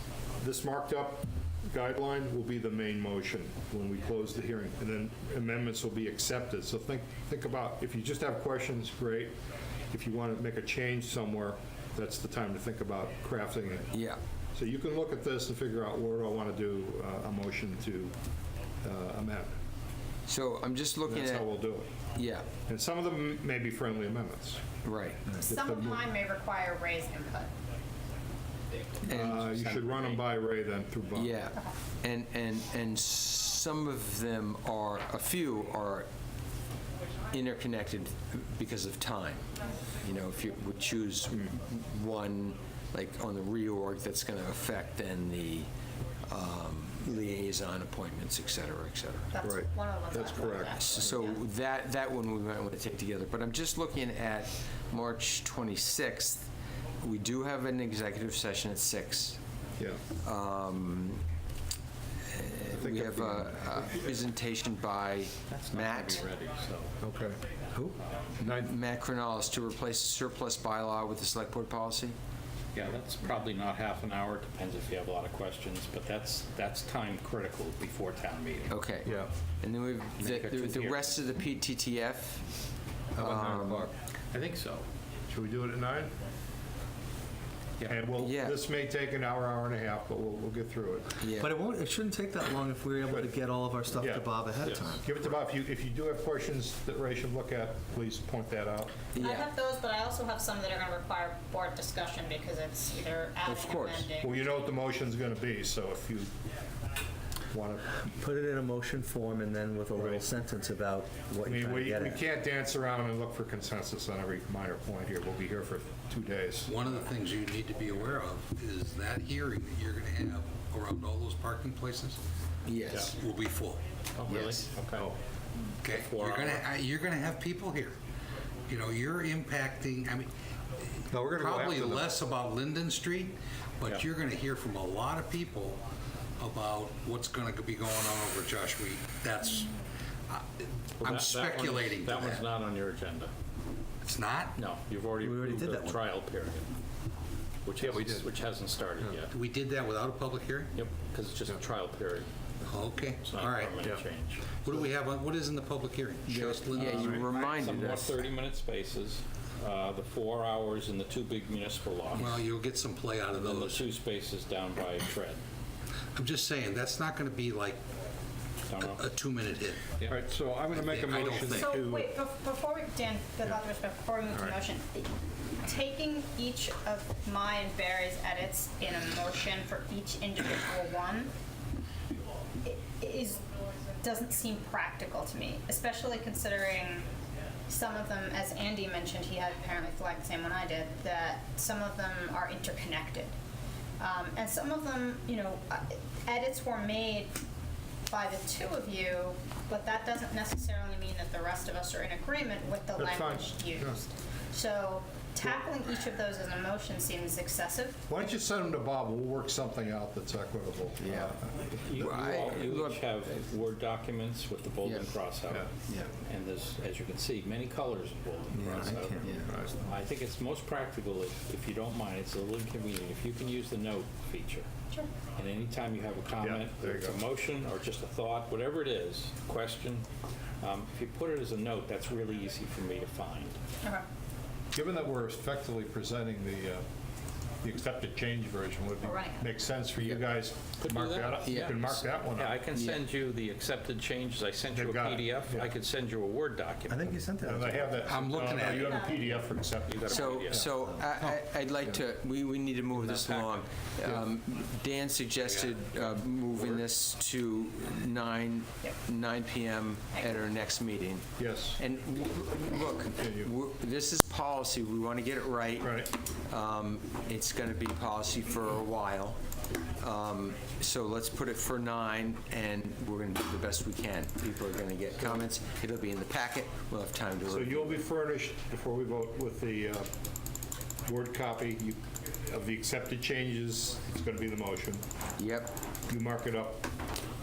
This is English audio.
This marked up guideline will be the main motion when we close the hearing, and then amendments will be accepted. So think, think about, if you just have questions, great. If you want to make a change somewhere, that's the time to think about crafting it. Yeah. So you can look at this and figure out where do I want to do uh, a motion to uh, amend. So I'm just And looking That's at, how we'll do it. yeah, And some of them may be friendly amendments. right. Some of mine may require Ray's input. Uh, You should run them by Ray then through Bob. Yeah, and, and, and some of them are, a few are interconnected because of time. You know, if you would choose one, like on the reorg, that's going to affect then the um, liaison appointments, et cetera, et cetera. That's Right. one of the ones. That's I've looked correct. at. So Yeah. that, that one we might want to take together, but I'm just looking at March 26th. We do have an executive session at six. Yeah. Um, eh, think We it'd have be- a a presentation by Matt, Okay. who? Matt Cronalis to replace surplus bylaw with the select board policy. Yeah, that's probably not half an hour, depends if you have a lot of questions, but that's, that's time critical before town meeting. Okay. Yeah. And then we've, Then you got the- two the here. rest of the PTTF, How about nine o'clock? I think so. Should we do it at nine? Yeah. And we'll, Yeah. this may take an hour, hour and a half, but we'll, we'll get through it. yeah. But it won't, it shouldn't take that long if we're able to get all of our stuff Yeah. to Bob ahead of time. Give it to Bob. If you, if you do have questions that Ray should look at, please point that out. I Yeah. have those, but I also have some that are going to require board discussion because it's either Of adding, course. Well, amending. you know what the motion's going to be, so if you want to, Put it in a motion form and then with a little Right. sentence about I what you're mean, trying to we, get we at. can't dance around and look for consensus on every minor point here. We'll be here for two days. One of the things you need to be aware of is that hearing that you're going to have around all those parking places Yes. will be full. Oh, really? Okay. Okay? Four You're going hour. to, you're going to have people here. You know, you're impacting, I mean, No, we're gonna go probably after them. less about Linden Street, Yeah. but you're going to hear from a lot of people about what's going to be going on over Josh Weed. That's, I- Well, I'm that- that one- speculating to That one's that. not on your agenda. It's not? No, you've already We already approved did that the one. trial period, which hasn't, which hasn't started yet. We did that without a public hearing? Yep, because it's just a trial period. Okay, It's all not a right. permanent change. What do we have, on- what is in the public hearing? Just Yeah, Linden you Uh, Street? reminded Some more us. 30-minute spaces, uh, the four hours in the two big municipal lots, Well, you'll get some play out and of the those. two spaces down by Fred. I'm just saying, that's not going to be like Don't know. a two-minute hit. All right, so I'm going to make a I don't motion think- So, to, wait, bef- before we, Dan, without respect, before we move to motion, taking each of my and Barry's edits in a motion for each individual one i- is, doesn't seem practical to me, especially considering some of them, as Andy mentioned, he had apparently flagged the same one I did, that some of them are interconnected. Um, and some of them, you know, uh, edits were made by the two of you, but that doesn't necessarily mean that the rest of us are in agreement with the That's fine. language used. So tackling each of those as a motion seems excessive. why don't you send them to Bob? We'll work something out that's equitable. Yeah. Uh, You you Right. all you Look- each have Word documents with the bold and Yeah. cross out. Yeah. Yeah. And there's, as you can see, many colors of bold and cross out. I think it's most practical, if if you don't mind, it's a little inconvenient, if you can use the note feature. Sure. And anytime you have a comment, there you it's a go. motion or just a thought, whatever it is, question, um, if you put it as a note, that's really easy for me to find. Okay. Given that we're effectively presenting the, uh, the accepted change version, would it Right. make sense for you guys Could to do mark that. that up? You Yeah. can mark that one Yeah, I up. can send you the accepted changes, I sent you a They've got it, PDF, yeah. I could send you a Word I document. think you sent that. And I have that. I'm looking no, no, at You it. have a PDF for accepting. So, so I- I- I'd like to, we, we need to move this along. Um, Dan suggested uh, moving this to 9, Yep. 9 PM at our next meeting. Yes. And w- look, Continue. we're- this is policy, we want to get it right. Right. Um, It's going to be policy for a while. Um, So let's put it for 9, and we're going to do the best we can. People are going to get comments, it'll be in the packet, we'll have time to So review. you'll be furnished, before we vote, with the uh, Word copy you- of the accepted changes. It's going to be the motion. Yep, You mark it up,